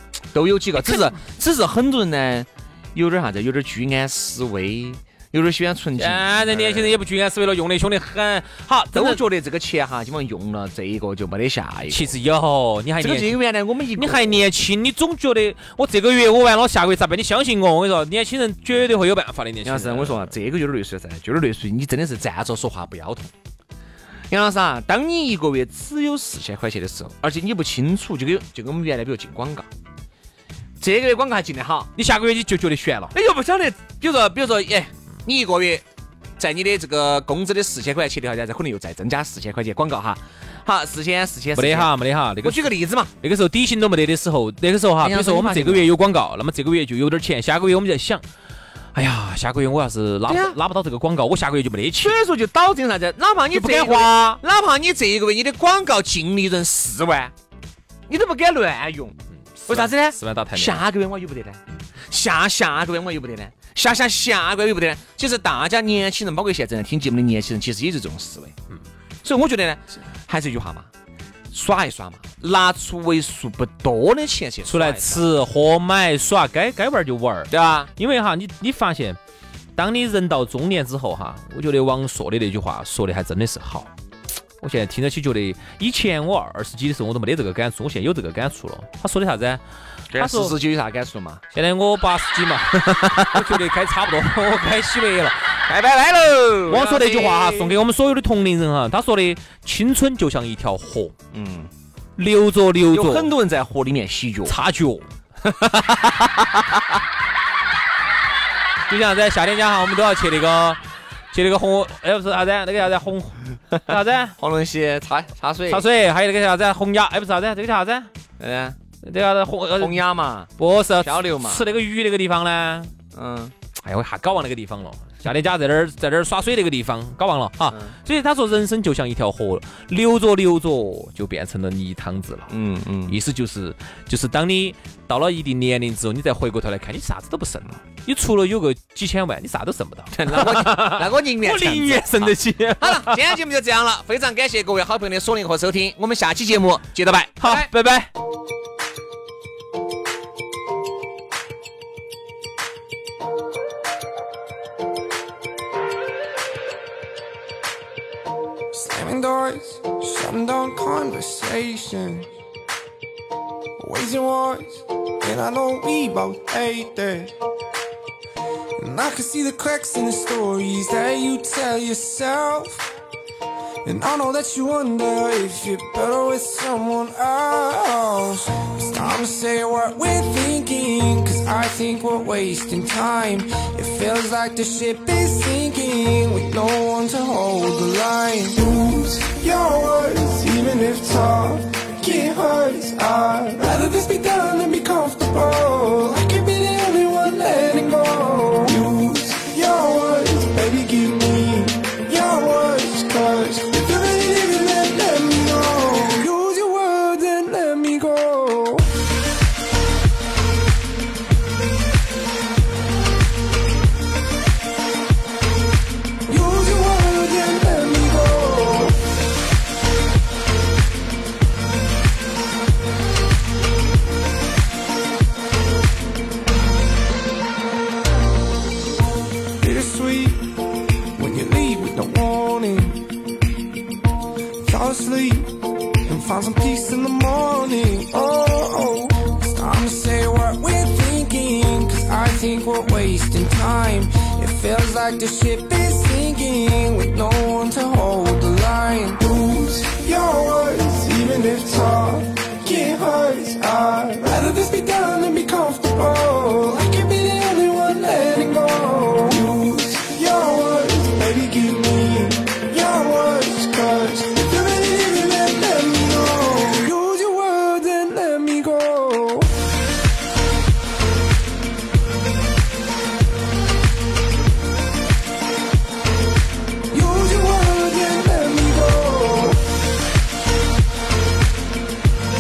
都有几哎个，只是只是很多人呢，有点啥子，有点居安思危，有点喜欢存现钱。哎在哎年轻人也不居安思危了，用的凶得很。好，真都的，觉得这个钱哈，基本上用了这一个就没得下一个。其实有，你还这个年就轻，原来我们一你还年轻，你总觉得我这个月我完了，下个月咋办？你相信我，我跟你说，年轻人绝对会有办法的。年轻杨老人，师，我说啊，这个有点类似于啥呢？就有点类似于你真的是站着说话不腰疼。杨老师啊，当你一个月只有四千块钱的时候，而且你不清楚，就跟就跟我们原来比如进广告，这个月广告还进得好，你下个月你就觉得悬了。你又不晓得，比如说比如说，哎，你一个月在你的这个工资的四千块钱的条件下，可能又再增加四千块钱广告哈，好，四千四千，没得。哈，没得哈，那我个举个例子嘛，那个时候底薪都没得的时候，那个时候哈，哎比呀如说我们这个月有广告，那么这个月就有点钱，下个月我们在想，哎呀，下个月我要是拉不对啊拉不到这个广告，我下个月就没得钱所。以说就导致啥子？哪怕你就不敢这个月花，哪怕你这一个月你的广告净利润四万，你都不敢乱用，为啥子呢？四万打太面下个月我又不得呢，下下个月我又不得呢，下下下个月又不得呢。其实大家年轻人，包括现在正在听节目的年轻人，其实也是这种思维。嗯，所以我觉得呢，还是一句话嘛，耍一耍嘛，拿出为数不多的钱去出来耍一耍，吃喝买耍，该该玩儿就玩儿。对吧？因为哈，你你发现，当你人到中年之后哈，我觉得王朔的那句话说的还真的是好。我现在听到起觉得，以前我二十几的时候我都没得这个感触，我现在有这个感触了。他说的啥子？他实说十九有啥感触嘛？ 现在我八十几嘛，我觉得该差不多，我该洗白了。拜拜拜喽！我说那句话哈，送给我们所有的同龄人哈，他说的青春就像一条河，嗯，流着流有很着多人在河里面洗脚，擦脚。就像在夏天家哈，我们都要去那个去那个红，哎不是啥子，那个啥子红啥子 黄龙溪擦擦水，茶，水，还有那个啥子红鸭，哎不是啥子，这个叫啥子？嗯，这个啥子红呃洪崖嘛，不是漂流嘛吃那个鱼那个地方呢？嗯，哎，我一下搞忘那个地方了。夏天家在那儿在那儿耍水那个地方搞忘了哈嗯。所以他说人生就像一条河，流着流着就变成了泥汤子了。嗯嗯，意思就是，就是当你到了一定年龄之后，你再回过头来看，你啥子都不剩了。你除了有个几千万，你啥都剩 不到。那我 那我宁愿我这样子宁愿剩得起。好了，今天节目就这样了，非常感谢各位好朋友的锁定和收听，我们下期节目接着拜，好拜拜，拜拜。 Slamming doors, shutting down conversations. Waging wars, and I know we both hate that. And I can see the cracks in the stories that you tell yourself. And I know that you wonder if you're better with someone else. It's time to say what we're thinking, cause I think we're wasting time. It feels like the ship is sinking with no one to hold the line. Lose your words, even if talking hurts. I'd rather this be done than be comfortable. I can be the only one letting go. Use your words, baby, give me your words, cause if you really need it, then let me know. Use your words and let me go. Use your words and let me go. Bittersweet when you leave with no warning. Fall asleep and find some peace in the morning. Oh, oh. it's time to say what we're thinking. Cause I think we're wasting time. It feels like the ship is sinking with no one to hold the line. Lose your words, even if talking hurts. I'd rather this be done than be comfortable. I can be the only one letting go. Use your words, baby, give me your words. Cause if you really need it, then let me know. Use your words and let me go. Use your words and let me go.